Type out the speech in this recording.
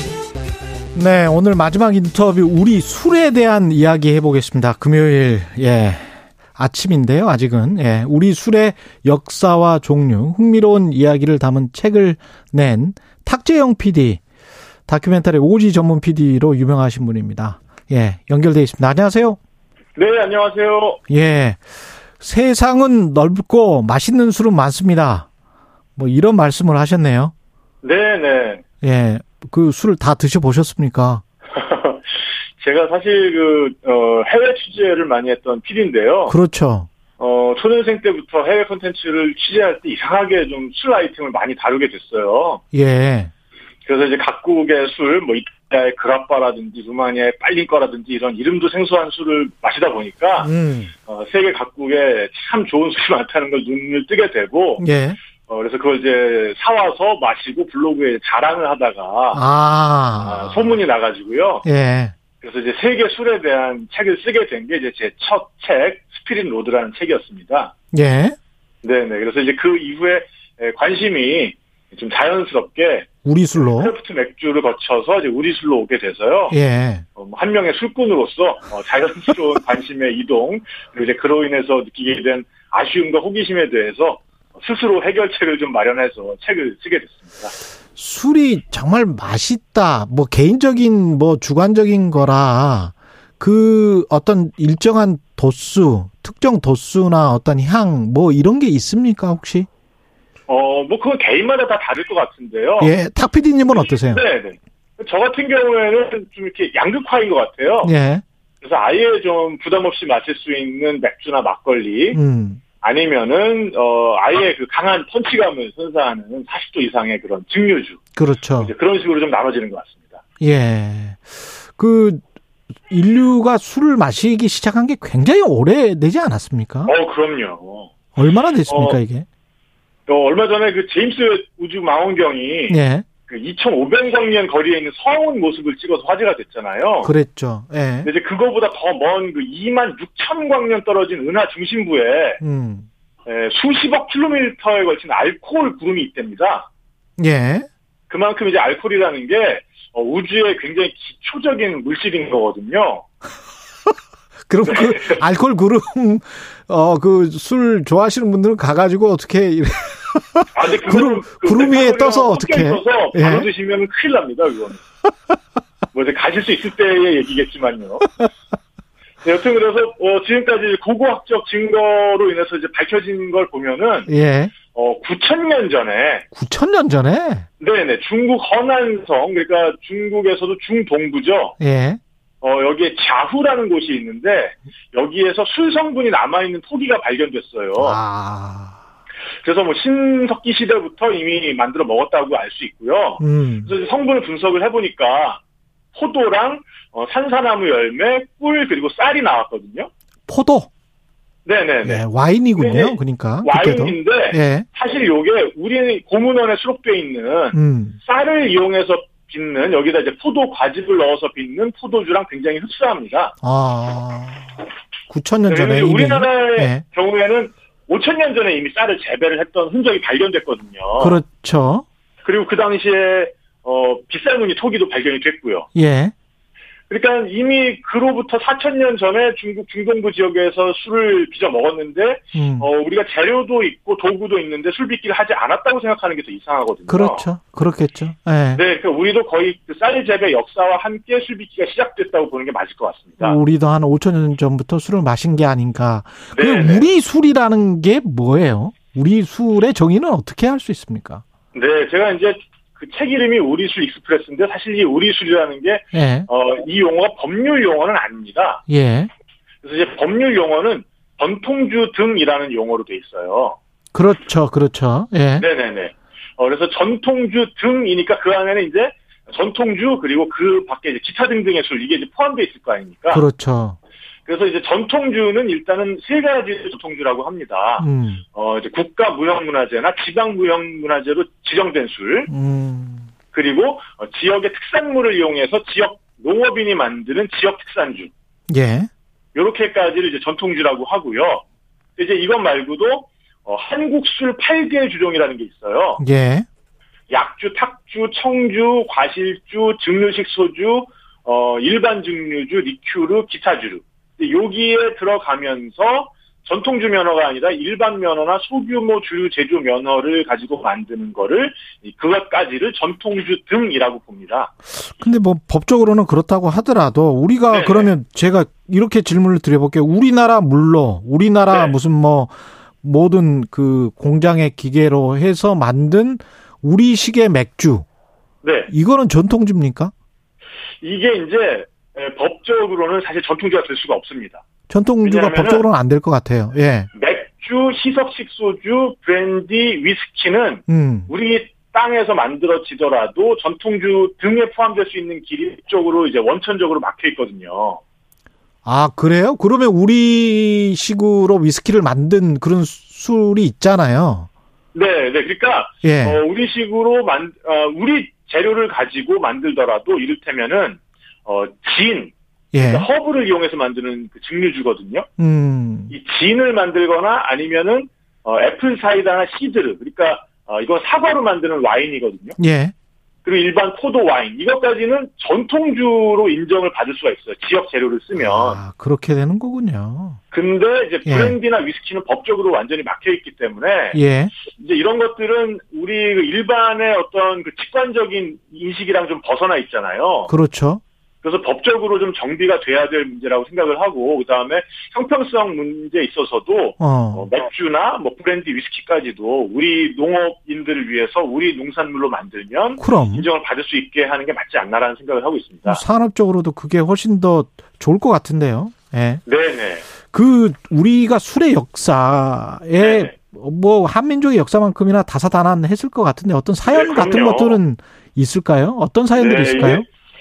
네, 오늘 마지막 인터뷰 우리 술에 대한 이야기 해보겠습니다. 금요일 예 아침인데요, 아직은 예 우리 술의 역사와 종류 흥미로운 이야기를 담은 책을 낸 탁재영 PD 다큐멘터리 오지 전문 PD로 유명하신 분입니다. 예 연결돼 있습니다. 안녕하세요. 네, 안녕하세요. 예 세상은 넓고 맛있는 술은 많습니다. 뭐 이런 말씀을 하셨네요. 네, 네. 예. 그 술을 다 드셔보셨습니까? 제가 사실 그 어, 해외 취재를 많이 했던 PD인데요. 그렇죠. 어, 초년생 때부터 해외 콘텐츠를 취재할 때 이상하게 좀 술 아이템을 많이 다루게 됐어요. 예. 그래서 이제 각국의 술, 뭐 이탈리아의 그라빠라든지 루마니아의 빨린거라든지 이런 이름도 생소한 술을 마시다 보니까 음. 어, 세계 각국에 참 좋은 술이 많다는 걸 눈을 뜨게 되고 예. 어, 그래서 그걸 이제 사와서 마시고 블로그에 자랑을 하다가 아. 아, 소문이 나가지고요. 예. 그래서 이제 세계 술에 대한 책을 쓰게 된 게 이제 제 첫 책, 스피릿 로드라는 책이었습니다. 예. 네네. 그래서 이제 그 이후에 에, 관심이 좀 자연스럽게 우리 술로. 크래프트 맥주를 거쳐서 이제 우리 술로 오게 어? 돼서요. 예. 어, 뭐한 명의 술꾼으로서 어, 자연스러운 관심의 이동, 그리고 이제 그로 인해서 느끼게 된 아쉬움과 호기심에 대해서 스스로 해결책을 좀 마련해서 책을 쓰게 됐습니다. 술이 정말 맛있다. 뭐 개인적인 뭐 주관적인 거라 그 어떤 일정한 도수, 특정 도수나 어떤 향, 뭐 이런 게 있습니까, 혹시? 어, 뭐 그건 개인마다 다 다를 것 같은데요. 예. 탁 PD님은 어떠세요? 네, 네. 저 같은 경우에는 좀 이렇게 양극화인 것 같아요. 예. 그래서 아예 좀 부담 없이 마실 수 있는 맥주나 막걸리 음. 아니면은 어 아예 그 강한 펀치감을 선사하는 40도 이상의 그런 증류주 그렇죠. 이제 그런 식으로 좀 나눠지는 것 같습니다. 예. 그 인류가 술을 마시기 시작한 게 굉장히 오래되지 않았습니까? 어 그럼요. 얼마나 됐습니까, 어. 이게? 어, 얼마 전에 그 제임스 웹 우주 망원경이 예. 그 2,500년 거리에 있는 서운 모습을 찍어서 네. 화제가 됐잖아요. 그랬죠. 예. 근데 이제 그거보다 더 먼 그 2만 6천 광년 떨어진 은하 중심부에 음. 에, 수십억 킬로미터에 걸친 알코올 구름이 있답니다. 예. 그만큼 이제 알코올이라는 게 어, 우주의 굉장히 기초적인 물질인 거거든요. 그럼 그 알코올 그룹 어그 술 좋아하시는 분들은 가 가지고 어떻게 이래- 아, 근데 그거는 구름- 그 구름 위에 메탄올이랑 떠서 섞여 어떻게 해? 있어서 예. 바로 드시면 큰일 납니다, 그거는. 뭐 이제 가실 수 있을 때의 얘기겠지만요. 네, 여튼 그래서 어, 지금까지 고고학적 증거로 인해서 이제 밝혀진 걸 보면은 예. 어, 9,000년 전에 9천년 전에 네네 중국 허난성 그러니까 중국에서도 중동부죠. 예. 어, 여기에 자후라는 곳이 있는데, 여기에서 술성분이 남아있는 토기가 발견됐어요. 아. 그래서 뭐 신석기 시대부터 이미 만들어 먹었다고 알 수 있고요. 음. 그래서 이제 성분을 분석을 해보니까, 포도랑 어, 산사나무 열매, 꿀, 그리고 쌀이 나왔거든요. 포도. 네네네. 예, 와인이군요. 네네. 그러니까 그때도. 와인인데, 예. 사실 요게 우리 고문원에 수록되어 있는 음. 쌀을 이용해서 빚는, 여기다 이제 포도 과즙을 넣어서 빚는 포도주랑 굉장히 흡사합니다. 아. 9천년 전에 네, 이미 우리나라의 예. 경우에는 5천년 전에 이미 쌀을 재배를 했던 흔적이 발견됐거든요. 그렇죠. 그리고그 당시에 어, 빗살무늬 토기도 발견이 됐고요. 예. 그러니까 이미 그로부터 4천년 전에 중국 중동부 지역에서 술을 빚어 먹었는데 음. 어, 우리가 재료도 있고 도구도 있는데 술빚기를 하지 않았다고 생각하는 게 더 이상하거든요. 그렇죠. 그렇겠죠. 예. 네, 그러니까 우리도 거의 그 쌀 재배 역사와 함께 술빚기가 시작됐다고 보는 게 맞을 것 같습니다. 우리도 한 5천 년 전부터 술을 마신 게 아닌가. 네, 그 네. 우리 술이라는 게 뭐예요? 우리 술의 정의는 어떻게 할 수 있습니까? 네, 제가 이제 그 책 이름이 우리술 익스프레스인데 사실 이 우리술이라는 게 예. 어, 이 용어가 법률 용어는 아닙니다. 예. 그래서 이제 법률 용어는 전통주 등이라는 용어로 돼 있어요. 그렇죠. 그렇죠. 예. 네네네. 어, 그래서 전통주 등이니까 그 안에는 이제 전통주 그리고 그 밖에 이제 기타 등등의 술 이게 이제 포함되어 있을 거 아닙니까? 그렇죠. 그래서 이제 전통주는 일단은 세 가지 전통주라고 합니다. 음. 어, 이제 국가 무형문화재나 지방 무형문화재로 지정된 술 음. 그리고 어, 지역의 특산물을 이용해서 지역 농업인이 만드는 지역 특산주 예. 요렇게까지를 이제 전통주라고 하고요. 이제 이것 말고도 어, 한국술 8개 주종이라는 게 있어요. 예. 약주, 탁주, 청주, 과실주, 증류식 소주, 어, 일반 증류주, 리큐르, 기타주류. 근데 여기에 들어가면서 전통주 면허가 아니라 일반 면허나 소규모 주류 제조 면허를 가지고 만드는 거를 이 그것까지를 전통주 등이라고 봅니다. 근데 뭐 법적으로는 그렇다고 하더라도 우리가 네네. 그러면 제가 이렇게 질문을 드려볼게요. 우리나라 물로 우리나라 네. 무슨 뭐 모든 그 공장의 기계로 해서 만든 우리식의 맥주 네. 이거는 전통주입니까? 이게 이제 에, 법적으로는 사실 전통주가 될 수가 없습니다. 전통주가 왜냐하면은- 법적으로는 안 될 것 같아요. 예. 맥주, 희석식 소주, 브랜디, 위스키는 음. 우리 땅에서 만들어지더라도 전통주 등에 포함될 수 있는 길이 쪽으로 이제 원천적으로 막혀 있거든요. 아 그래요? 그러면 우리식으로 위스키를 만든 그런 술이 있잖아요. 네, 네. 그러니까 예. 어, 우리식으로 만 어, 우리 재료를 가지고 만들더라도 이를테면은 어, 진, 예. 그러니까 허브를 이용해서 만드는 그 증류주거든요. 음. 이 진을 만들거나 아니면은 어, 애플 사이다나 시드르, 그러니까 어, 이건 사과로 만드는 와인이거든요. 예. 그리고 일반 포도 와인 이것까지는 전통주로 인정을 받을 수가 있어요. 지역 재료를 쓰면. 아 그렇게 되는 거군요. 근데 이제 예. 브랜디나 위스키는 법적으로 완전히 막혀 있기 때문에 예. 이제 이런 것들은 우리 그 일반의 어떤 그 직관적인 인식이랑 좀 벗어나 있잖아요. 그렇죠. 그래서 법적으로 좀 정비가 돼야 될 문제라고 생각을 하고 그다음에 형평성 문제에 있어서도 어. 어, 맥주나 뭐 브랜디 위스키까지도 우리 농업인들을 위해서 우리 농산물로 만들면 그럼 인정을 받을 수 있게 하는 게 맞지 않나라는 생각을 하고 있습니다. 산업적으로도 그게 훨씬 더 좋을 것 같은데요. 예. 네네. 그 우리가 술의 역사에 네네. 뭐 한민족의 역사만큼이나 다사다난했을 것 같은데 어떤 사연 네, 같은 그럼요. 것들은 있을까요? 어떤 사연들이 네, 있을까요? 이게